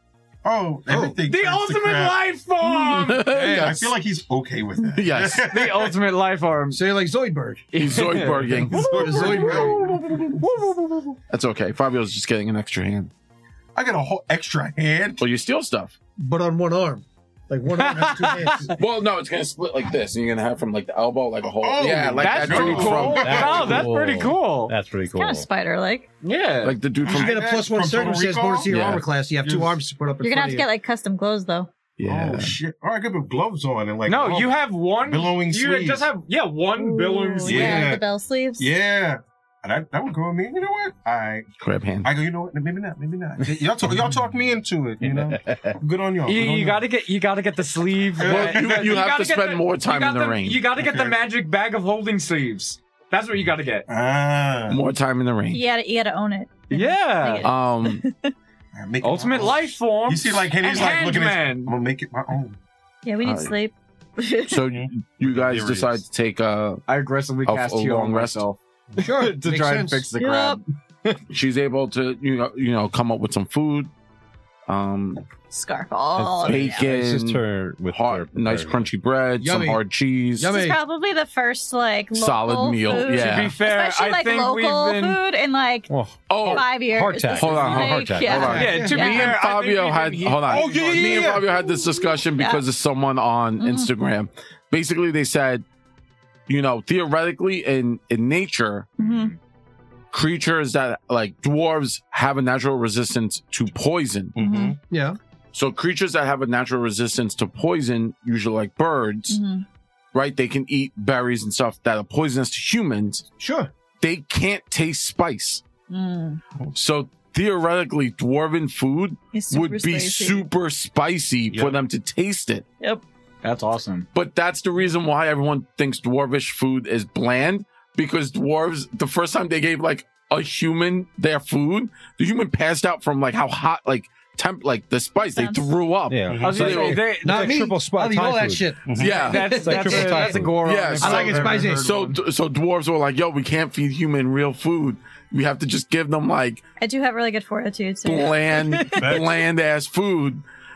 Oh, everything. turns to ultimate crap. life form. I feel like he's okay with that. Yes. the ultimate life form. So you're like Zoidberg. He's Zoidberging. Zoidberg. That's okay. Fabio's just getting an extra hand. I got a whole extra hand. Well, you steal stuff. But on one arm. Like one arm has two hands. Well, no, it's gonna split like this, and you're gonna have from like the elbow, like a whole. Oh, yeah, like that's that pretty dude cool. from Wow, That's that's cool. pretty cool. that's pretty cool. Kind of spider like. Yeah. like the dude You from. get a plus one From Puerto circumstance Rico? bonus to your Yeah. armor class. You have two Yes. arms to put up in You're gonna have front to get of you. like custom clothes though. Yeah. Oh shit! All right, I could put gloves on and like. no, oh, you have one Billowing You sleeves. just have yeah one billowing Ooh, sleeve. yeah. yeah, the bell sleeves. Yeah, that that would go with me. You know what? I Crab hand. I go. You know what? Maybe not. Maybe not. Y'all talk. Y'all talk me into it. You know. Good on y'all. You, good on you y'all. gotta get you gotta get the sleeve. Well, you- you have gotta to get spend more you time got in the rain. You gotta get the Okay. magic bag of holding sleeves. That's what you gotta get. Ah, More time in the rain. You gotta, you gotta own it. Yeah. Like Um. I'm making Ultimate my own. life form. You see, like Henry's and like looking at. I'm handman. gonna make it my own. Yeah, we need Uh, sleep. So you, you guys There it decide is. to take uh I aggressively Of cast a heal on long rest. myself Sure. to makes try and sense. fix the crab. she's able to you know you know come up with some food. Um Scarf Oh, all. It's over. bacon. It's just her with hard, her- nice her- crunchy bread, Yummy. some hard cheese. This Yummy. is probably the first like local Solid meal, food. yeah. To be fair, especially I like think local we've been. food in like Oh, Oh five years. hardtack. Hold on, Like, hardtack. Yeah. hold on. Yeah, to Yeah. be Me fair, and Oh, I think Fabio we've had been- hold on. Oh, yeah, yeah, Me and yeah. Fabio had this discussion Yeah. because of someone on Mhm. Instagram. Basically they said, you know, theoretically in in nature, Mhm. creatures that like dwarves have a natural resistance to poison. Mm-hmm. Mhm. Yeah. So creatures that have a natural resistance to poison, usually like birds, Mhm. right? They can eat berries and stuff that are poisonous to humans. Sure. They can't taste spice. Mm. So theoretically, dwarven food It's would be spicy. super spicy for Yep. them to taste it. Yep. That's awesome. But that's the reason why everyone thinks dwarvish food is bland because dwarves, the first time they gave like a human their food, the human passed out from like how hot, like temp, like the spice, they Sounds- threw up. Yeah. Yeah. I was So gonna they- say, they, Not like me. triple spot I'll eat Thai all that food. shit. that's, like that's, triple a, Thai that's a food. Goron. Yeah, if so- I like it I've ever spicy. heard So, one. so dwarves were like, "Yo, we can't feed human real food. We have to just give them like I do have really good fortitude. So yeah. bland, bland ass food."